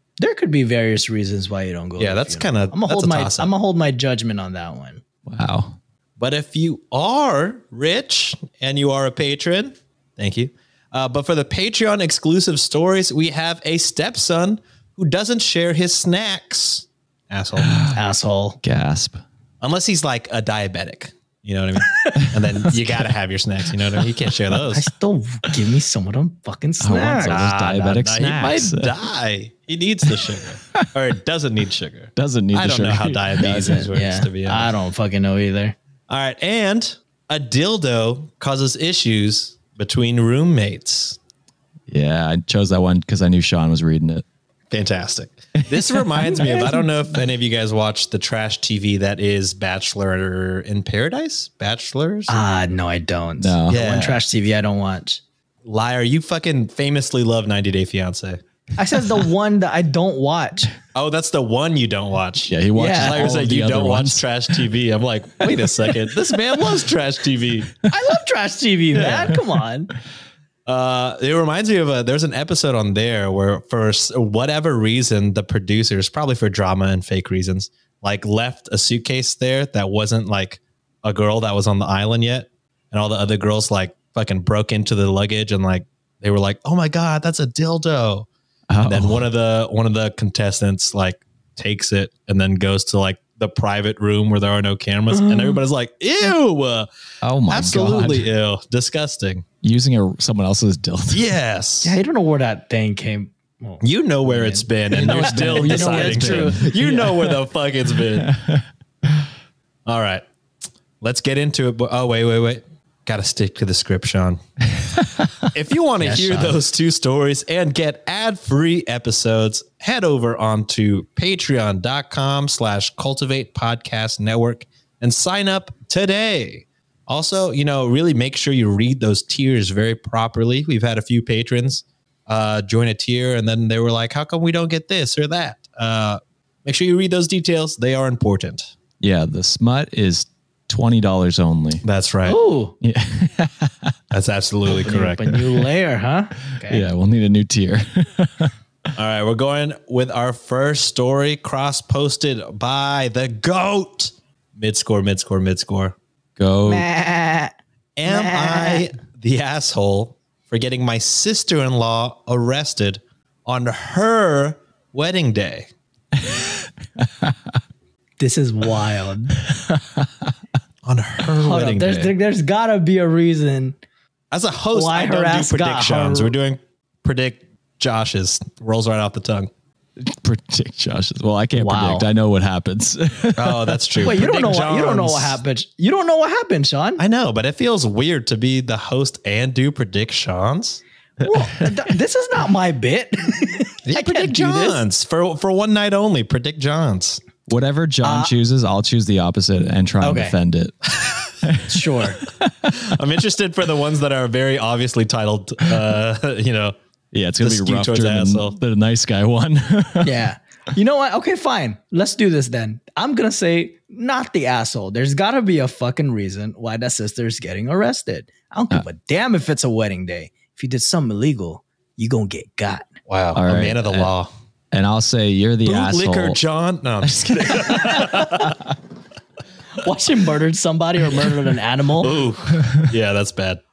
There could be various reasons why you don't go. Yeah, that's kind of I'm gonna that's hold a my toss-up. I'm gonna hold my judgment on that one. Wow. But if you are rich and you are a patron, thank you. Uh, but for the Patreon exclusive stories, we have a stepson who doesn't share his snacks. Asshole. Asshole. Gasp. Unless he's like a diabetic. You know what I mean? and then you got to have your snacks. You know what I mean? You can't share I those. still give me some of them fucking I want snacks. Ah, some of those diabetic Nah, snacks. Uh, He might die. He needs the sugar or it doesn't need sugar. Doesn't need I the don't know sugar. how diabetes works, yeah, to be honest. I don't fucking know either. All right. And a dildo causes issues between roommates. Yeah, I chose that one because I knew Sean was reading it. Fantastic. This reminds me of I don't know if any of you guys watch the trash TV that is Bachelor in Paradise, Bachelors. Uh, Ah, no, I don't. No. That Yeah. one trash TV I don't watch. Liar, you fucking famously love 90 Day Fiance. I said the one that I don't watch. Oh, that's the one you don't watch. Yeah, he watches Yeah. all Liar of said the you other don't ones. watch trash TV. I'm like, wait a second, this man loves trash TV. I love trash TV, man. Come on. Uh, it reminds me of a there's an episode on there where for s- whatever reason the producers probably for drama and fake reasons like left a suitcase there that wasn't like a girl that was on the island yet and all the other girls like fucking broke into the luggage and like they were like oh my god that's a dildo Oh, and then one of the one of the contestants like takes it and then goes to like the private room where there are no cameras, and everybody's like, "Ew, uh, Oh my absolutely god! ew, disgusting." Using a someone else's dildo. Yes, Yeah, you don't know where that thing came. Well, you know where it's been, and you're still you know deciding it's to. true. You know where the fuck it's been. All right, let's get into it. But oh wait, wait, wait. Got to stick to the script, Sean. if you want to hear Sean. those two stories and get ad-free episodes, head over onto patreon.com slash cultivate podcast network and sign up today. Also, you know, really make sure you read those tiers very properly. We've had a few patrons uh, join a tier and then they were like, how come we don't get this or that? Uh, make sure you read those details. They are important. Yeah, the smut is twenty dollars only. That's right. oh, That's absolutely correct. a new layer, huh? Okay. Yeah, we'll need a new tier. All right, we're going with our first story cross posted by the GOAT. Midscore, midscore, midscore. Go. Am I the asshole for getting my sister in law arrested on her wedding day? This is wild. On her Hold wedding up. There's, day. there, there's gotta be a reason. As a host, Why I her don't ass do got predictions. her- We're doing predict Josh's. Rolls right off the tongue. predict Josh's. Well, I can't Wow. predict. I know what happens. Oh, that's true. Wait, you don't know Predict what you don't know what John's. happened. You don't know what happened, Sean. I know, but it feels weird to be the host and do predictions. Well, th- this is not my bit. Yeah, I predict can't do this. Johns for for one night only. Predict Johns. Whatever John Uh, chooses, I'll choose the opposite and try and Okay. defend it. Sure. I'm interested for the ones that are very obviously titled. Uh, you know, Yeah, it's gonna The be skew rough towards during the- asshole. the nice guy one. Yeah. You know what? Okay, fine. Let's do this then. I'm gonna say not the asshole. There's gotta be a fucking reason why that sister's getting arrested. I don't Uh. give a damn if it's a wedding day. If you did something illegal, you gonna get got. wow, All a right, man of the uh, law. and I'll say you're Uh, the Bootlicker asshole. John. No, I'm just kidding. Watch him murdered somebody or murdered an animal. Ooh, yeah, that's bad.